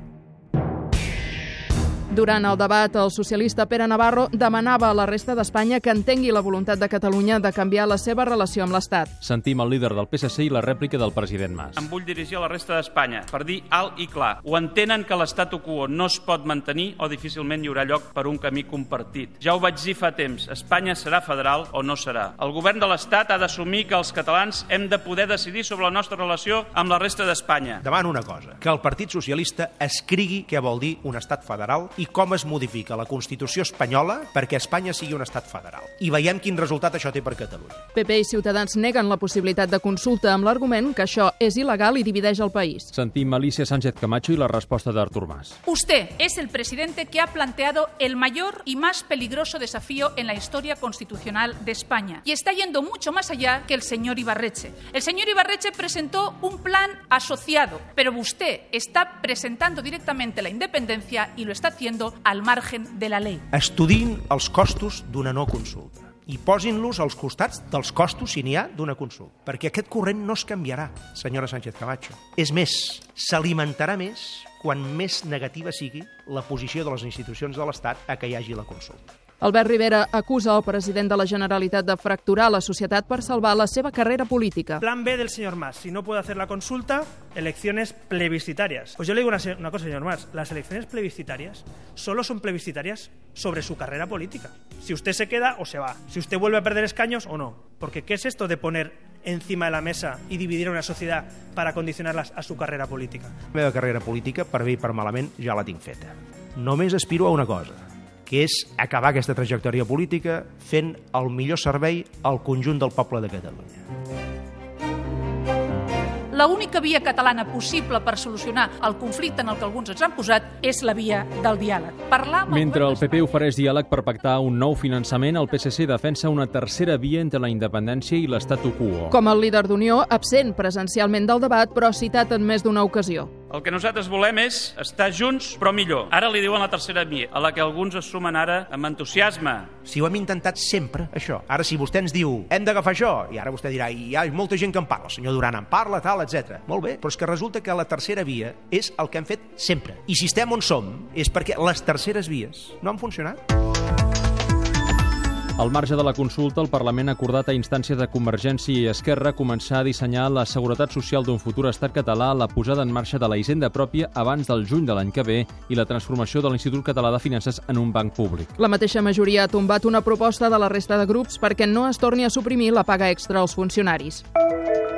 Durant el debat, el socialista Pere Navarro demanava a la resta d'Espanya que entengui la voluntat de Catalunya de canviar la seva relació amb l'Estat. Sentim el líder del PSC i la rèplica del president Mas. Em vull dirigir a la resta d'Espanya per dir alt i clar. Ho entenen que l'estat quo no es pot mantenir o difícilment hi haurà lloc per un camí compartit. Ja ho vaig dir fa temps, Espanya serà federal o no serà. El govern de l'Estat ha d'assumir que els catalans hem de poder decidir sobre la nostra relació amb la resta d'Espanya. Demano una cosa, que el Partit Socialista escrigui què vol dir un estat federal i com es modifica la Constitució espanyola perquè Espanya sigui un estat federal. I veiem quin resultat això té per Catalunya. PP i Ciutadans neguen la possibilitat de consulta amb l'argument que això és il·legal i divideix el país. Sentim Alicia Sánchez Camacho i la resposta d'Artur Mas. Usted es el presidente que ha planteado el mayor y más peligroso desafío en la historia constitucional de España y está yendo mucho más allá que el señor Ibarreche. El señor Ibarreche presentó un plan asociado, pero usted está presentando directamente la independencia y lo está haciendo al margen de la ley. Estudiïn els costos d'una no consulta i posin-los als costats dels costos, si n'hi ha, d'una consulta. Perquè aquest corrent no es canviarà, senyora Sánchez Camacho. És més, s'alimentarà més quan més negativa sigui la posició de les institucions de l'Estat a que hi hagi la consulta. Albert Rivera acusa el president de la Generalitat de fracturar la societat per salvar la seva carrera política. Plan B del señor Mas. Si no puede hacer la consulta, elecciones plebiscitarias. Pues yo le digo una, una cosa, señor Mas. Las elecciones plebiscitarias solo son plebiscitarias sobre su carrera política. Si usted se queda o se va. Si usted vuelve a perder escaños o no. Porque ¿qué es esto de poner encima de la mesa y dividir una sociedad para condicionarlas a su carrera política? La meva carrera política, per bé i per malament, ja la tinc feta. Només aspiro a una cosa, que és acabar aquesta trajectòria política fent el millor servei al conjunt del poble de Catalunya. La única via catalana possible per solucionar el conflicte en el que alguns ens han posat és la via del diàleg. Parlar amb Mentre el PP ofereix diàleg per pactar un nou finançament, el PSC defensa una tercera via entre la independència i l'estat quo. Com el líder d'Unió, absent presencialment del debat, però citat en més d'una ocasió. El que nosaltres volem és estar junts, però millor. Ara li diuen la tercera via, a la que alguns es sumen ara amb entusiasme. Si ho hem intentat sempre, això. Ara, si vostè ens diu, hem d'agafar això, i ara vostè dirà, hi ha molta gent que en parla, el senyor Duran en parla, tal, etc. Molt bé, però és que resulta que la tercera via és el que hem fet sempre. I si estem on som, és perquè les terceres vies no han funcionat. Al marge de la consulta, el Parlament ha acordat a instàncies de Convergència i Esquerra començar a dissenyar la seguretat social d'un futur estat català, la posada en marxa de la hisenda pròpia abans del juny de l'any que ve i la transformació de l'Institut Català de Finances en un banc públic. La mateixa majoria ha tombat una proposta de la resta de grups perquè no es torni a suprimir la paga extra als funcionaris.